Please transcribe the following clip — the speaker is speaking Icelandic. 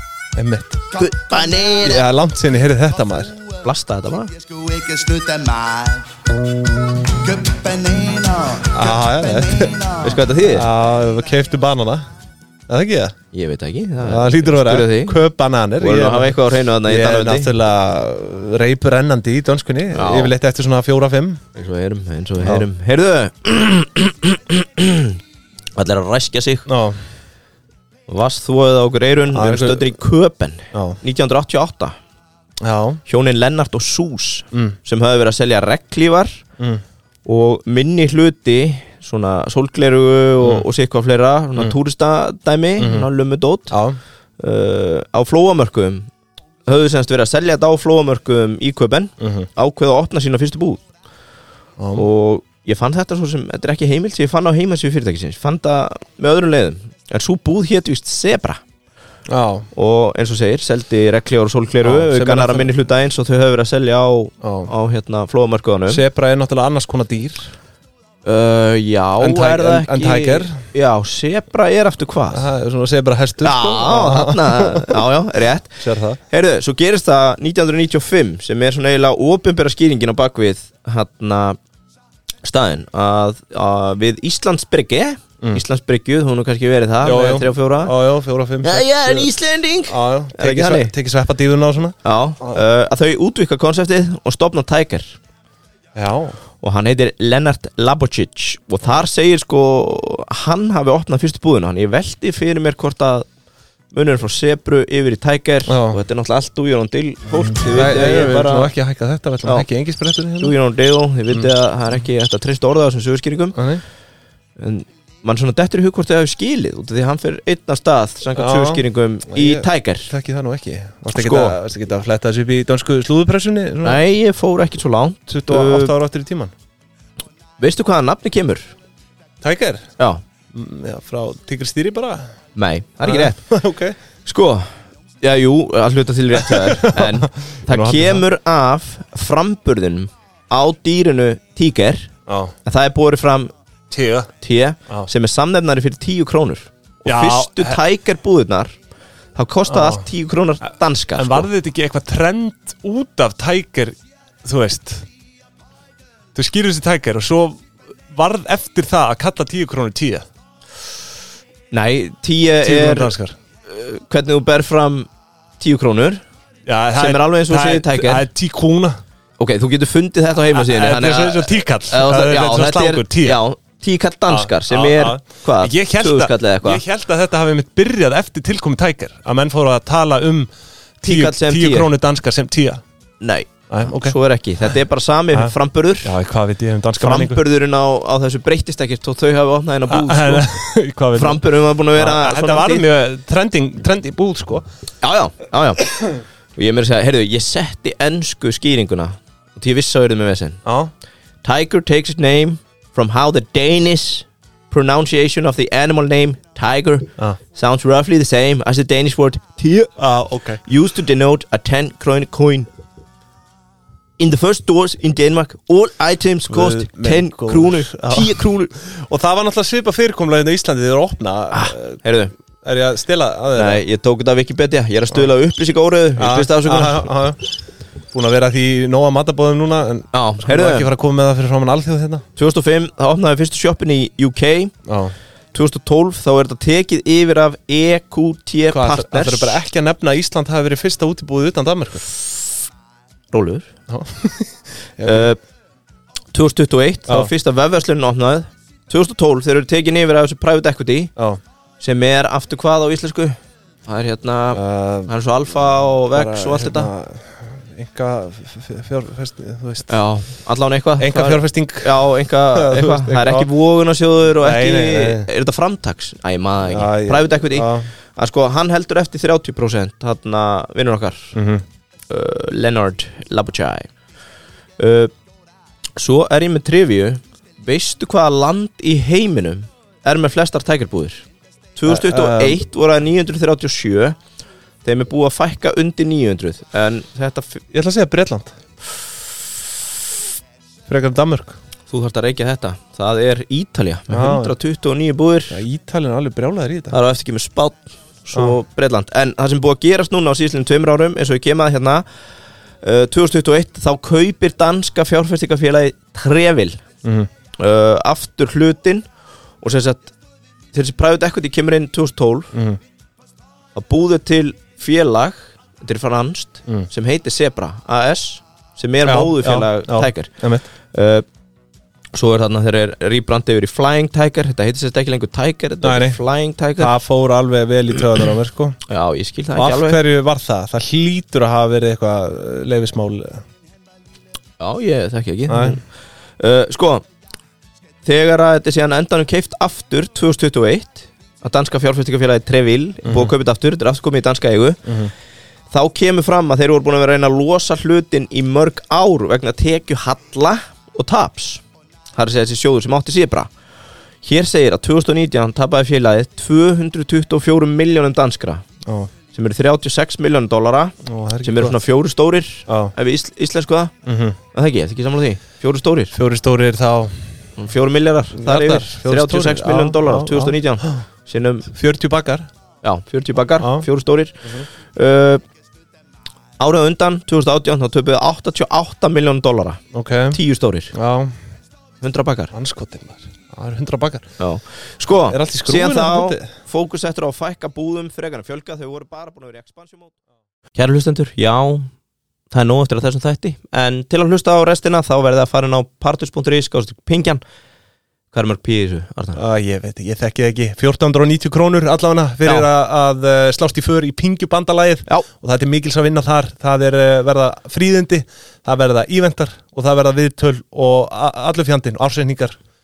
Einmitt Kurt Benenner Já, langt sinni, herri þetta maður Blasta þetta bara Jeg skulle ikke slutte mig Køb bananer Ah, ja, det- Veistu hvað þetta þýðir? Já, við keiftu banana Er það ekki það? Ég veit það ekki Það lítur að Spurðu vera því Köp bananir Þú erum að hafa eitthvað á hreinu þarna í Ég er Danlandi náttúrulega reipur ennandi í dönskunni Já. Yfirleitt eftir svona fjóra-fimm Eins og við heyrum, eins og við heyrum Heyrðu Allir að ræskja sig Já, Vassþvóið á okkur eirun Já, Við erum einhver- stöldur í Köpen já, 1988 já, Hjónin Lennart og Sús Mm. Sem höfðu verið að selja reglívar Mm. Og minni hluti Svona sólgleru og, Mm. og sikvað fleira Svona túristadæmi Mhm. Svona lummudót já, uh, á flóamörkum höfðu semst verið að selja þetta á flóamörkum í Köpen, Mhm. Mm. ákveða að opna sína fyrstu búð Já. og ég fann þetta svo sem, þetta er ekki heimild sem ég fann á heimasíu fyrirtækisins, fann það með öðrum leiðum, en svo búð hétt vist Zebra já, og eins og segir, seldi reglívar og Já, sólkleru sem er aukanar að náttúrulega- minni hluta eins og þau höfðu verið að selja á, Já. á hérna, flóamörkuðanum Sebra er náttúrulega annars konar dýr uh, Já, En tæ- er það en- en ekki tæker? Já, Zebra er aftur hvað? Það er svona sebra hestur Já, þarna, já, já, rétt Sko, Sér það Heyrðu, svo gerist það 1995 sem er svona eiginlega ofinbera skýringin á bakvið hérna staðin að, að við Íslandsbryggi mm. Íslandsbryggju, hún er kannski verið það Jó, með jó. 3 og 4 Já, já, fjóra, fimm, Já, sex ég er sjö. Íslending Já, já, Er ekki tekið sve- þannig? tekið sveppadífuna og svona Já, uh, að þau útvikka konseptið og stopna Tiger Já, og hann heitir Lennart Labocic og þar segir sko hann hafi opnað fyrstu búðuna hann ég veldi fyrir mér hvort að munurinn frá Sebru yfir í Tiger og Já. þetta er náttúrulega allt dújur án til fólk þið vitið Nei, nei, að ég við er bara ætlum nú ekki að hækka þetta, við ætlum Já. að hækka engi sprettunni hérna. dújur án til þið vitið að það er ekki þetta treyst orða á þessum sögurskýringum Þannig. en mann svona dettur í hug hvort þið hafi skilið út af því að hann fer einn af stað samkvæmt Já. sögurskýringum í Ég- Tiger Þekki það nú ekki. Varst ekki Sko. að, varstu ekki að fletta þessu upp í dansku slúðupressunni? Nei, ég fór ekki svo langt 28 ára áttir í tíman. Veistu hvaða nafni kemur? Tiger? Já, Mm, Já, frá Tigristýri bara. nei, það er ekki rétt ok. Sko, já, jú, að hluta til rétt það er En það Nú, hann- kemur af framburðinum á dýrinu tíker Já. En það er borið fram Tíu. T sem er samnefnari fyrir 10 krónur Og Já, fyrstu tækar búðirnar Þá kostaði Já. allt 10 krónar danska En sko. varði þetta ekki eitthvað trend út af Tiger, þú veist Þú skýrur þessi Tiger og svo varð eftir það að kalla 10 krónur 10 Nei, 10 10 er krónur danskar hvernig þú ber fram 10 krónur Já, það sem er alveg eins og það segir er- Tiger. Það er 10 króna Ok, þú getur fundið þetta á heimasíðinu Það er svo tíkall Já, það, já, svo þetta er slangur, 10 já, tíu kall danskar sem Já, er, já. hvað, Ég held að- tvöskall eða eitthvað Ég held að þetta hafi mitt byrjað eftir tilkomi Tiger Að menn fóru að tala um 10 Tíkall sem 10 10. krónur danskar sem 10 Nei, Æ, ok. svo er ekki, þetta er bara sami Æ. framburður Já, hvað veit ég um danska menningu framburðurinn á, á þessu breytist ekkert og þau hafa opnað hérna búð Ah, Hvað sko. veit ég framburðurinn var búin að vera Já, ah. Þetta svona var tíð. mjög trending, trending búð sko Já, já, já, já Og ég er meira að segja, heyrðu, ég setti ennsku skýringuna og því ég vissi að verðum með þessin Já Tiger takes its name from how the Danish pronunciation of the animal name tiger Ah. sounds roughly the same as the Danish word tyr ah, ok used to denote a 10 kroner coin. In the first stores in Denmark, all items cost minn 10 góður. kroner, Já. 10 kroner. Og það var náttúrulega svipa fyrirkomlega hérna á Íslandi þegar það opna eh, Heyrðu, Er ég að stela að Ah, þeirra? Ah. nei, ég tók þetta af Wikipedia, ég er að stuðla upplýsing óriðu, upplýst afsökunar. Búin að vera að því nóga matabóðum núna En Já, Heyrðu ekki heyrðu, fara að koma með það fyrir framann alþjóð hérna 2005, þá opnaði fyrstu shoppin í UK, Já 2012, þá er þetta tekið yfir af EQT Hvað, ætlar- Partners. ætlarðu bara ekki að nefna að Ísland hafi verið fyrsta útibúið utan Danmarku? Rólegur. Já. uh, 2021, þá Já. var fyrsta vefverslunin opnaði. 2012, þeir eru tekin yfir af þessu private equity. Já sem er aftur hvað á íslensku það er hérna uh, það er svo alfa og vex hérna, og allt þetta Enga fjárfesting, þú veist já, allan eitthvað Enga Hvað er- fjárfesting já, enga Já, þú eitthvað veist, það er eitthvað. ekki vóðunarsjóður og Nei, ekki nei, nei. er þetta framtags? Æ, maður ekki Já, ég- private equity Já. að sko hann heldur eftir 30% þarna vinnur okkar Mhm. uh, Leonard Labuchai uh, svo er ég með trivju veistu hvaða land í heiminum er með flestar tækjarbúðir 2021 voru það 937 þeim er búið að fækka undir 900 en þetta, f- Ég ætla að segja Breitland Frekar en Danmörk þú þarft að reykja þetta það er Ítalja með Já. 129 búðir Já, Ítalinn er alveg brjálæðir í þetta það er á eftir ekki með spátt svo Breitland, en það sem búið að gerast núna á síðslinni tveimur árum, eins og ég kemaði hérna uh, 2021, þá kaupir danska fjárfestingafélagi Trevil Mhm. uh, aftur hlutin og sem sagt þegar þessi private equity kemur inn 2012 mm. að búðu til félag þetta er franst, Mm. sem heitir Zebra AS, sem er Já, móðufélag já, já. Tiger Einmitt. uh, svo er þarna þeir eru rýbrandið yfir í Flying Tiger, þetta heitir sér ekki lengur Tiger, þetta Nei, nei. er Flying Tiger Það fór alveg vel í töðunar á mér sko já, ég skil það Og ekki af alveg hverju var það? Það hlýtur að hafa verið eitthvað leifismál Já, ég þekki ekki Nei. uh, Sko Þegar að þetta er síðan endanum keift aftur 2021 að danska fjárfæstingafélagi Trevil búið að kaupa þetta aftur, þetta er aftur komið í danska eigu þá kemur fram að þeir voru búin að vera að reyna að losa hlutin í mörg ár vegna tekju halla og taps það er að segja þessi sjóður sem átti sébra Hér segir að 2019 tapaði félagið 224 miljónum danskra Ó, sem eru 36 miljónum dollara ó, það er ekki sem eru gott. svona fjóru stórir Já. ef við ísl- íslensku það Mhm. Er Það ekki, er það ekki samanlega því? Fjóru stórir, Fjóri stórir þá fjóru milljarar Það er Þarna, yfir, fjórir stórir, 36 já, milljón dólar já, 2019 Sinnum, 40 bakkar já, 40 bakkar, Já. fjóru stórir uh, Árað undan, 2018 Þá töpuðu 88 milljón dólara Ok 10 stórir, Já 100 bakkar Anskotin maður Það eru 100 bakkar já. Sko, Er allt í skrúfunni síðan þarna þá úti? Fókus eftir á að fækka búðum Frekar að fjölga, þau voru bara búin að vera í expansion mode Kæra hlustendur, já Það er nóg eftir að þessum þætti En til að hlusta á restina þá verðið að fara inn á partus.is Gáðast pingjan Hvað er mörg pí í þessu, Arnar? Æ, ég veit ekki, ég þekki það ekki 1490 krónur allavega fyrir Já. að, að eh, slást í för í pingjubandalagið Já. og það er mikils að vinna þar það er eh, verða fríðindi, það verða íventar og það verða viðtöl og a- allur fjandinn, ársreiningar